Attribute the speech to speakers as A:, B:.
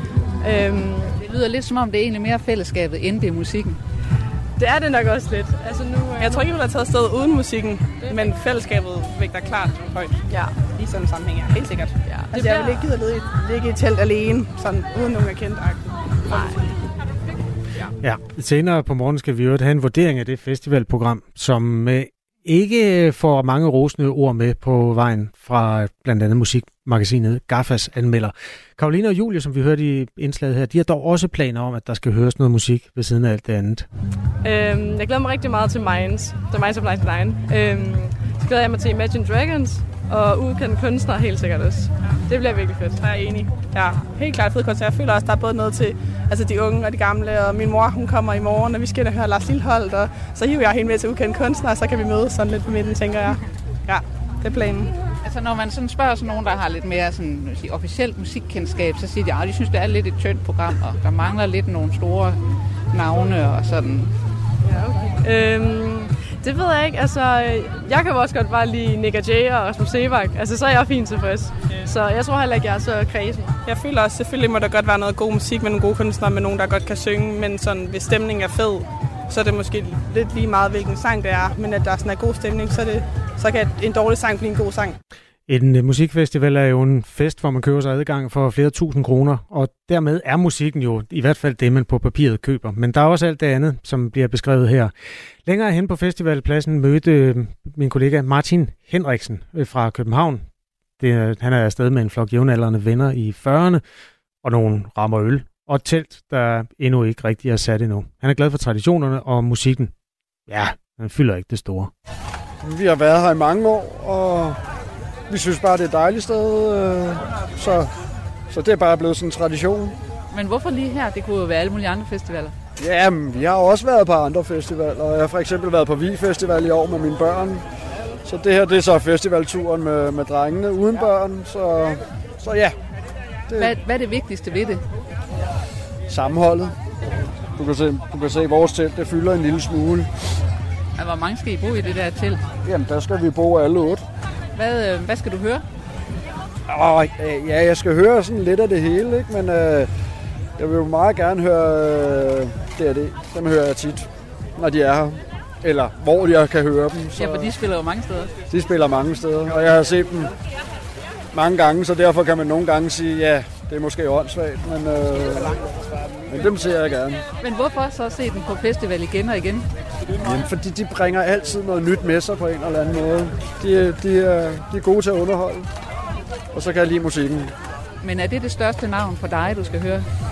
A: Øhm,
B: Det lyder lidt som om, det er egentlig mere fællesskabet, end det er musikken.
A: det er det nok også lidt. Altså nu, øh,
C: Jeg tror ikke, vi have taget afsted uden musikken, men fællesskabet vægter klart højt
A: Ja,
C: i sådan en sammenhæng. Ja, helt sikkert.
A: ja.
C: Altså, jeg vil ikke gide at ligge, ligge i et telt alene, sådan uden nogen er kendt. Nej.
D: Ja, senere på morgen skal vi jo have en vurdering af det festivalprogram, som øh, ikke får mange rosende ord med på vejen fra blandt andet musikmagasinet Gaffas anmelder. Karoline og Julie, som vi hørte i indslaget her, de har dog også planer om, at der skal høres noget musik ved siden af alt det andet.
A: Øhm, jeg glæder mig rigtig meget til Minds, The Minds of 99. Øhm, så glæder jeg mig til Imagine Dragons og udkendte kunstnere helt sikkert også. Det bliver virkelig fedt.
C: Jeg er enig. Ja, helt klart fed koncert. Jeg føler også, der er både noget til altså de unge og de gamle, og min mor hun kommer i morgen, og vi skal ind og høre Lars Lilleholdt, og så hiver jeg hende med til ukendte kunstnere, og så kan vi mødes sådan lidt på midten, tænker jeg. Ja, det er planen.
B: Altså når man sådan spørger sådan nogen, der har lidt mere sådan, sige, officielt musikkendskab, så siger de, at de synes, det er lidt et tyndt program, og der mangler lidt nogle store navne og sådan.
A: Øhm, det ved jeg ikke. Altså, jeg kan også godt bare lide Nick og Jay og Rasmus Sebak. Altså, så er jeg fint tilfreds. Så jeg tror heller ikke, jeg er så kredsen.
C: Jeg føler også, selvfølgelig må der godt være noget god musik med nogle gode kunstnere, med nogen, der godt kan synge, men sådan, hvis stemningen er fed, så er det måske lidt lige meget, hvilken sang det er, men at der sådan er god stemning, så, er det, så kan en dårlig sang blive en god sang.
D: En øh, musikfestival er jo en fest, hvor man køber sig adgang for flere tusind kroner, og dermed er musikken jo i hvert fald det, man på papiret køber. Men der er også alt det andet, som bliver beskrevet her. Længere hen på festivalpladsen mødte øh, min kollega Martin Henriksen øh, fra København. Det, han er afsted med en flok jævnaldrende venner i 40'erne, og nogle rammer øl, og telt, der endnu ikke rigtig er sat endnu. Han er glad for traditionerne og musikken. Ja, han fylder ikke det store.
E: Vi har været her i mange år, og vi synes bare, det er et dejligt sted. øh, Så, så det er bare blevet sådan en tradition.
B: Men hvorfor lige her? Det kunne jo være alle mulige andre festivaler.
E: Jamen, vi har også været på andre festivaler, jeg har for eksempel været på Vi Festival i år med mine børn. Så det her, det er så festivalturen med, med drengene uden børn, så, så ja,
B: Hvad, hvad er det vigtigste ved det?
E: sammenholdet. Du kan se, du kan se at vores telt, det fylder en lille smule.
B: Hvor mange skal I bo i det der telt?
E: Jamen, der skal vi bo alle otte.
B: Hvad, øh, hvad skal du høre?
E: Åh, øh, ja, jeg skal høre sådan lidt af det hele, ikke? men øh, jeg vil jo meget gerne høre øh, D&D. Dem hører jeg tit, når de er her. Eller hvor jeg kan høre dem. Så
B: Ja, for de spiller jo mange steder.
E: de spiller mange steder, og jeg har set dem mange gange, så derfor kan man nogle gange sige, ja, det er måske åndssvagt, men, øh, men dem ser jeg gerne.
B: Men hvorfor så se den på festival igen og igen?
E: Jamen, fordi de bringer altid noget nyt med sig på en eller anden måde. De, de, er, de er gode til at underholde, og så kan jeg lide musikken.
B: Men er det det største navn for dig, du skal høre?